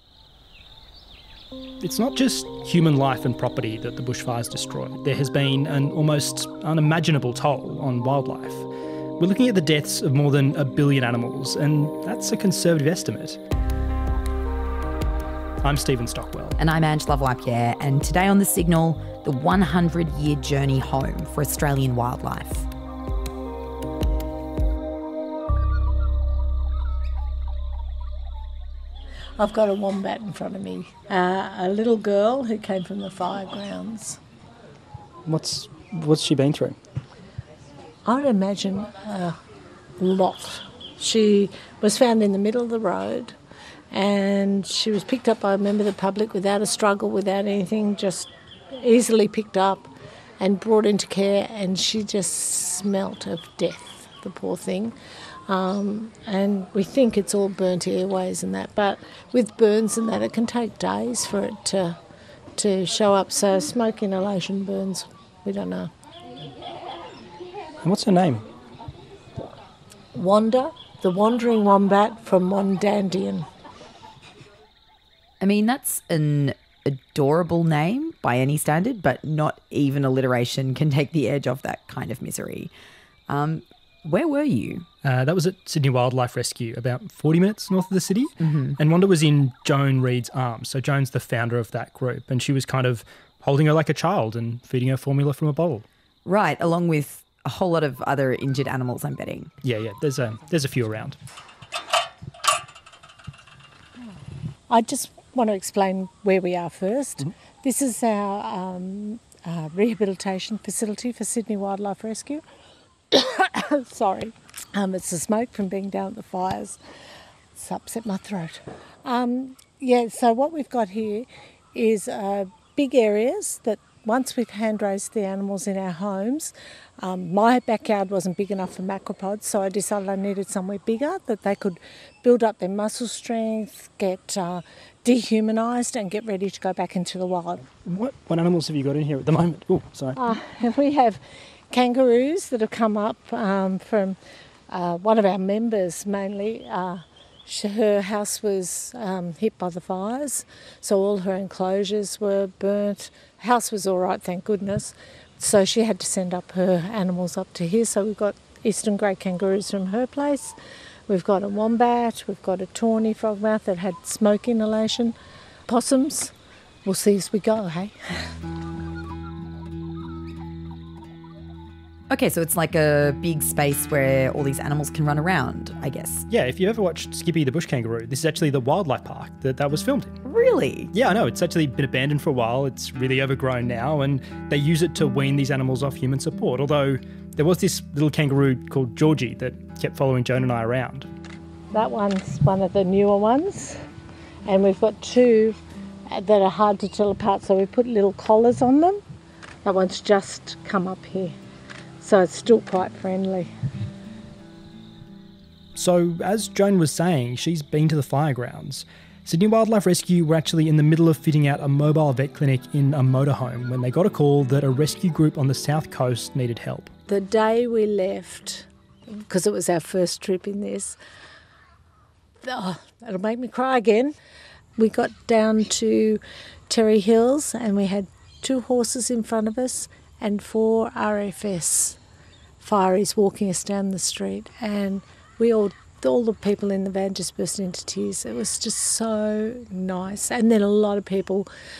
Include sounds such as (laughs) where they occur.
It's not just human life and property that the bushfires destroyed. There has been an almost unimaginable toll on wildlife. We're looking at the deaths of more than a billion animals, and that's a conservative estimate. I'm Stephen Stockwell. And I'm Angela Lavoipierre, and today on The Signal, the 100 year journey home for Australian wildlife. I've got a wombat in front of me, uh, a little girl who came from the fire grounds. What's what's she been through? I would imagine a lot. She was found in the middle of the road and she was picked up by a member of the public without a struggle, without anything, just easily picked up and brought into care and she just smelt of death, the poor thing. Um, and we think it's all burnt airways and that, but with burns and that, it can take days for it to to show up. So smoke inhalation burns, we don't know. And what's her name? Wanda, the wandering wombat from Wandandian. I mean, that's an adorable name by any standard, but not even alliteration can take the edge off that kind of misery. Um, where were you? Uh, that was at Sydney Wildlife Rescue, about 40 minutes north of the city. Mm-hmm. And Wanda was in Joan Reed's arms. So Joan's the founder of that group. And she was kind of holding her like a child and feeding her formula from a bottle. Right, along with a whole lot of other injured animals, I'm betting. Yeah, yeah. There's a, there's a few around. I just want to explain where we are 1st mm-hmm. This is our um, uh, rehabilitation facility for Sydney Wildlife Rescue. (coughs) Sorry. Um, it's the smoke from being down at the fires. It's upset my throat. Um, yeah, so what we've got here is uh, big areas that once we've hand raised the animals in our homes, um, my backyard wasn't big enough for macropods, so I decided I needed somewhere bigger that they could build up their muscle strength, get uh, dehumanised, and get ready to go back into the wild. What, what animals have you got in here at the moment? Oh, sorry. Uh, (laughs) we have kangaroos that have come up um, from uh, one of our members mainly. Uh, her house was um, hit by the fires, so all her enclosures were burnt. House was all right, thank goodness. So she had to send up her animals up to here. So we've got eastern grey kangaroos from her place. We've got a wombat. We've got a tawny frogmouth that had smoke inhalation. Possums. We'll see as we go, hey. (laughs) Okay, so it's like a big space where all these animals can run around, I guess. Yeah, if you ever watched Skippy the Bush Kangaroo, this is actually the wildlife park that that was filmed in. Really? Yeah, I know. It's actually been abandoned for a while. It's really overgrown now, and they use it to wean these animals off human support. Although there was this little kangaroo called Georgie that kept following Joan and I around. That one's one of the newer ones, and we've got two that are hard to tell apart, so we put little collars on them. That one's just come up here. So it's still quite friendly. So, as Joan was saying, she's been to the fire grounds. Sydney Wildlife Rescue were actually in the middle of fitting out a mobile vet clinic in a motorhome when they got a call that a rescue group on the south coast needed help. The day we left, because it was our first trip in this, oh, that'll make me cry again. We got down to Terry Hills and we had two horses in front of us and four RFS fireys walking us down the street, and we all all the people in the van just burst into tears. It was just so nice, and then a lot of people,